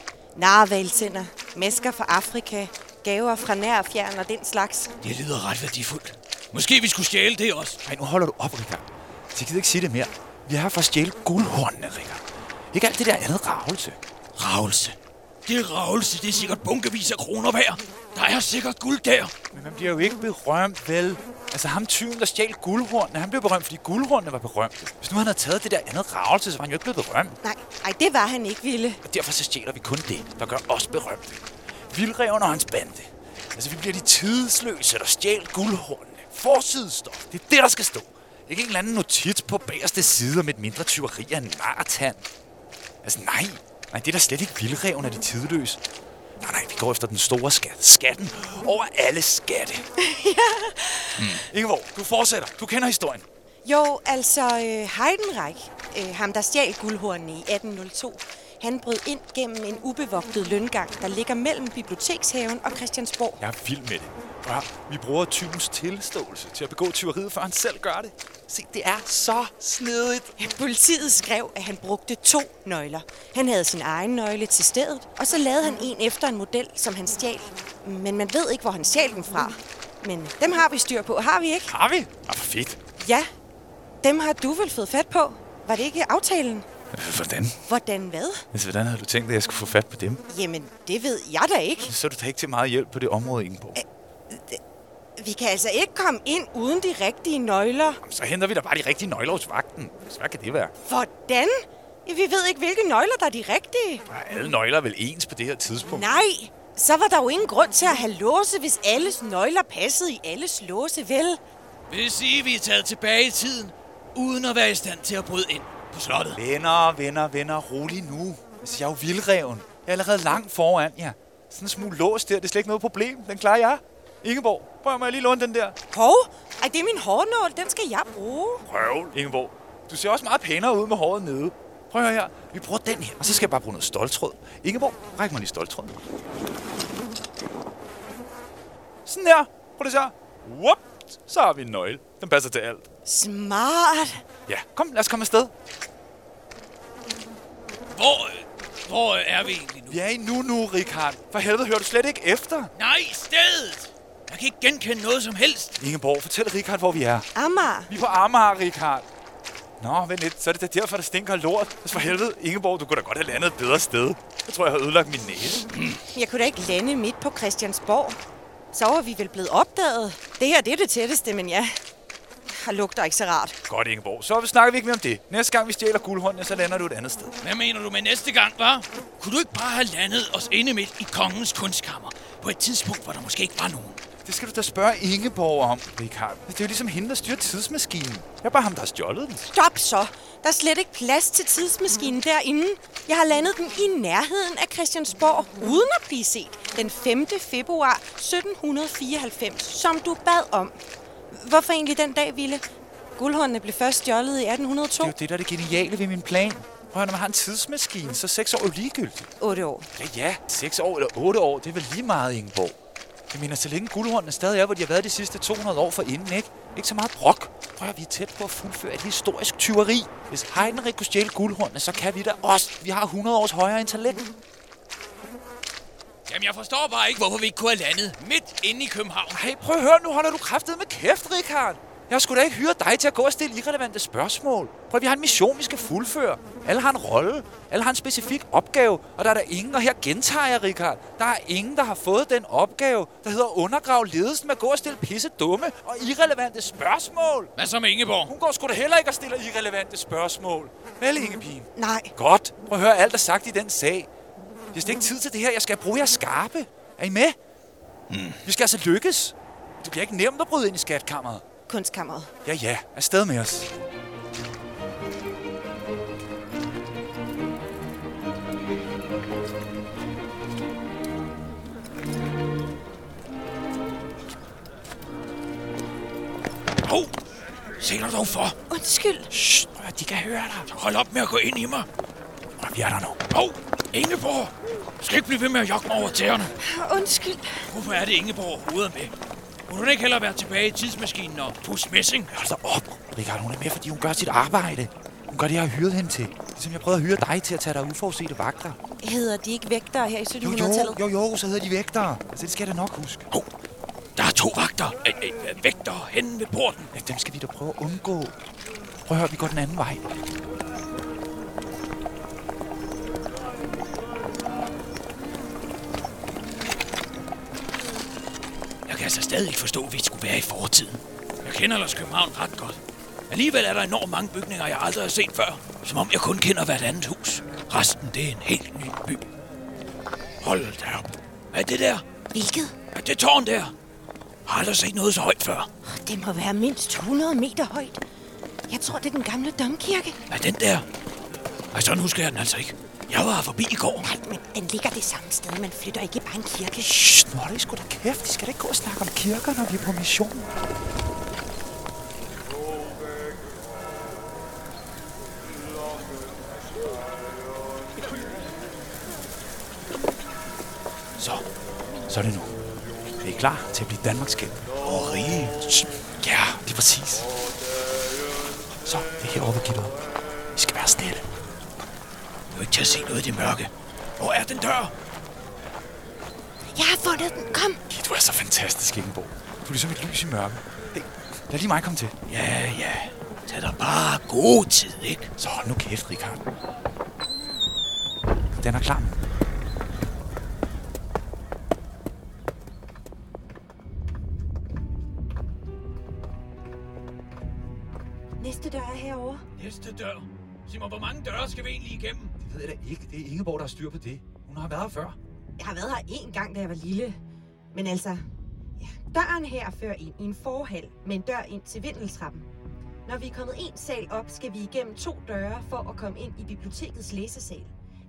Narvaltænder, masker fra Afrika, gaver fra nær og fjern og den slags. Det lyder ret værdifuldt. Måske vi skulle stjæle det også. Ej, nu holder du op, Richard. Så jeg gider ikke sige det mere. Vi er her for at stjæle guldhornene, Richard. Ikke alt det der andet ravelse. Ravelse. Det ravelse, det er sikkert bunkevis af kroner værd. Der er sikkert guld der. Men man bliver jo ikke berømt, vel? Altså ham tyven, der stjal guldhornene, han blev berømt, fordi guldhornene var berømte. Hvis nu han havde taget det der andet ravelse, så var han jo ikke blevet berømt. Nej, ej, det var han ikke ville. Og derfor så stjæler vi kun det, der gør os berømte. Vildreven og hans bande. Altså, vi bliver de tidsløse, der stjal guldhornene. Forsidestof, det er det, der skal stå. Ikke en eller anden notits på bagerste side om et mindre tyveri af en nartand. Altså, nej. Nej, det er da slet ikke vildreven af de tidløse. Nej, nej, vi går efter den store skat. Skatten over alle skatte. ja. Mm. Ingeborg, du fortsætter. Du kender historien. Jo, altså øh, Heidenreich, øh, ham der stjal guldhornene i 1802, han brød ind gennem en ubevogtet løngang, der ligger mellem Bibliotekshaven og Christiansborg. Jeg er vild med det. Prøv at høre, vi bruger tyvens tilståelse til at begå tyveriet, før han selv gør det. Se, det er så snedigt. Politiet skrev, at han brugte to nøgler. Han havde sin egen nøgle til stedet, og så lavede han en efter en model, som han stjal. Men man ved ikke, hvor han stjal den fra. Men dem har vi styr på, har vi ikke? Har vi? Ah, for fedt. Ja, dem har du vel fået fat på? Var det ikke aftalen? Hvordan? Hvordan hvad? Altså, hvordan havde du tænkt, at jeg skulle få fat på dem? Jamen, det ved jeg da ikke. Så er du da ikke til meget hjælp på det område, Ingeborg. Vi kan altså ikke komme ind uden de rigtige nøgler. Jamen, så henter vi da bare de rigtige nøgler hos vagten. Så hvad kan det være? Hvordan? Vi ved ikke, hvilke nøgler, der er de rigtige. Prøv at høre, Alle nøgler er vel ens på det her tidspunkt. Nej, så var der jo ingen grund til at have låse, hvis alles nøgler passede i alles låse, vel? Vil det sige, at vi er taget tilbage i tiden, uden at være i stand til at bryde ind på slottet? Venner, venner, venner, rolig nu. Altså, jeg er jo vildreven. Jeg er allerede langt foran jer. Sådan en smule lås der, det er slet ikke noget problem. Den klarer jeg. Ingeborg, prøv at må jeg lige låne den der. Hov, ej, det er min hårnål, den skal jeg bruge. Prøv, Ingeborg. Du ser også meget pænere ud med håret nede. Prøv at høre her. Vi bruger den her, og så skal jeg bare bruge noget stoltråd. Ingeborg, ræk mig lige stoltråd. Sådan der. Prøv det så. Whoop. Så har vi en nøgle. Den passer til alt. Smart. Ja, kom, lad os komme afsted. Hvor, øh, hvor øh, er vi egentlig nu? Vi er i nu nu, Richard. For helvede, hører du slet ikke efter? Nej, stedet! Jeg kan ikke genkende noget som helst. Ingeborg, fortæl Richard, hvor vi er. Amager. Vi er på Amager, Richard. Nå, vent lidt. Så er det da derfor, der stinker af lort. Altså for helvede, Ingeborg, du kunne da godt have landet et bedre sted. Jeg tror, jeg har ødelagt min næse. Jeg kunne da ikke lande midt på Christiansborg. Så var vi vel blevet opdaget. Det her, det er det tætteste, men ja. Og lugter ikke så rart. Godt, Ingeborg. Så snakker vi ikke mere om det. Næste gang, vi stjæler guldhånden, så lander du et andet sted. Hvad mener du med næste gang, var? Kunne du ikke bare have landet os inde midt i kongens kunstkammer? På et tidspunkt, hvor der måske ikke var nogen. Det skal du da spørge Ingeborg om, Richard. Det er jo ligesom hende, der styrer tidsmaskinen. Jeg er bare ham, der har stjålet den. Stop så. Der er slet ikke plads til tidsmaskinen derinde. Jeg har landet den i nærheden af Christiansborg, uden at blive set. Den 5. februar 1794, som du bad om. Hvorfor egentlig den dag, Ville? Guldhåndene blev først stjålet i Det er 1802. jo det, der er det geniale ved min plan. Prøv at høre, når man har en tidsmaskine, så er seks år jo ligegyldigt. 8 år. Ja, ja. Seks år eller otte år, det er vel lige meget, Ingeborg. Jeg mener, så længe guldhåndene stadig er, hvor de har været de sidste 200 år for inden, ikke? Ikke så meget brok. Prøv at høre, vi er tæt på at fuldføre et historisk tyveri. Hvis Heidenrik kunne stjæle guldhåndene, så kan vi da også. Vi har 100 års højere intellekt. Jamen, jeg forstår bare ikke, hvorfor vi ikke kunne have landet midt inde i København. Hey, prøv at høre, nu holder du kraftet med kæft, Richard. Jeg skulle da ikke hyre dig til at gå og stille irrelevante spørgsmål. Prøv, vi har en mission, vi skal fuldføre. Alle har en rolle. Alle har en specifik opgave. Og der er der ingen, og her gentager jeg, Richard. Der er ingen, der har fået den opgave, der hedder at undergrave ledelsen med at gå og stille pisse dumme og irrelevante spørgsmål. Hvad så med Ingeborg? Hun går sgu da heller ikke og stiller irrelevante spørgsmål. Vel, Ingepigen? Nej, Godt. Prøv at høre, alt er sagt i den sag. Jeg har slet ikke tid til det her. Jeg skal bruge jer skarpe. Er I med? Mm. Vi skal altså lykkes. Det bliver ikke nemt at bryde ind i skatkammeret. kunstkammeret. Ja, ja. Afsted med os. Hov! Se dig dog for. Undskyld. Shh, prøv at høre, de kan høre dig. Hold op med at gå ind i mig. Og vi er der nu. Hov! Ingeborg! Du skal ikke blive ved med at jokke mig over tæerne. Undskyld. Hvorfor er det Ingeborg overhovedet er med? Kunne hun ikke hellere være tilbage i tidsmaskinen og hos Messing? Hold da op. Richard, hun er med, fordi hun gør sit arbejde. Hun gør det, jeg har hyret hende til. Ligesom jeg prøvede at hyre dig til at tage dig uforudsete vagter. Hedder de ikke vægtere her i Jo, jo, 1700-tallet? jo, jo, så hedder de vægtere. Altså, det skal jeg da nok huske. Hov! Der er to vagter. Æ, æ, æ, vægter henne ved porten. Ja, dem skal vi da prøve at undgå. Prøv at høre, vi går den anden vej. Jeg kan altså stadig ikke forstå, at vi skulle være i fortiden. Jeg kender ellers København ret godt. Alligevel er der enormt mange bygninger, jeg aldrig har set før. Som om jeg kun kender hvert andet hus. Resten, det er en helt ny by. Hold da op. Hvad er det der? Hvilket? Er det tårn der? Jeg har aldrig set noget så højt før. Det må være mindst 100 meter højt. Jeg tror, det er den gamle domkirke. Hvad er den der? Ej, sådan husker jeg den altså ikke. Jeg var her forbi i går. Nej, men den ligger det samme sted. Man flytter ikke bare en kirke. Shh, nu holder I sgu da kæft. I skal da ikke gå og snakke om kirker, når vi er på mission. Så, Så er det nu. Er I klar til at blive Danmarks kæmpe? Og rige. Ja, det er præcis. Så, det er herovre, vi giver op. Vi skal være stille. du er ikke til at se noget i det mørke. Hvor er den dør? Jeg har fundet den. Kom. Ja, du er så fantastisk, Ingeborg. Du er ligesom et lys i mørke. Hey, lad lige mig komme til. Ja, ja. Tag dig bare god tid, ikke? Så hold nu kæft, Richard. Den er klar. Næste dør er herovre. Næste dør. Sig mig, hvor mange døre skal vi egentlig igennem? Det ved jeg da ikke. Det er Ingeborg, der har styr på det. Hun har været her før. Jeg har været her én gang, da jeg var lille. Men altså, ja, døren her fører ind i en forhal med en dør ind til vindeltrappen. Når vi er kommet en sal op, skal vi igennem to døre for at komme ind i bibliotekets læsesal.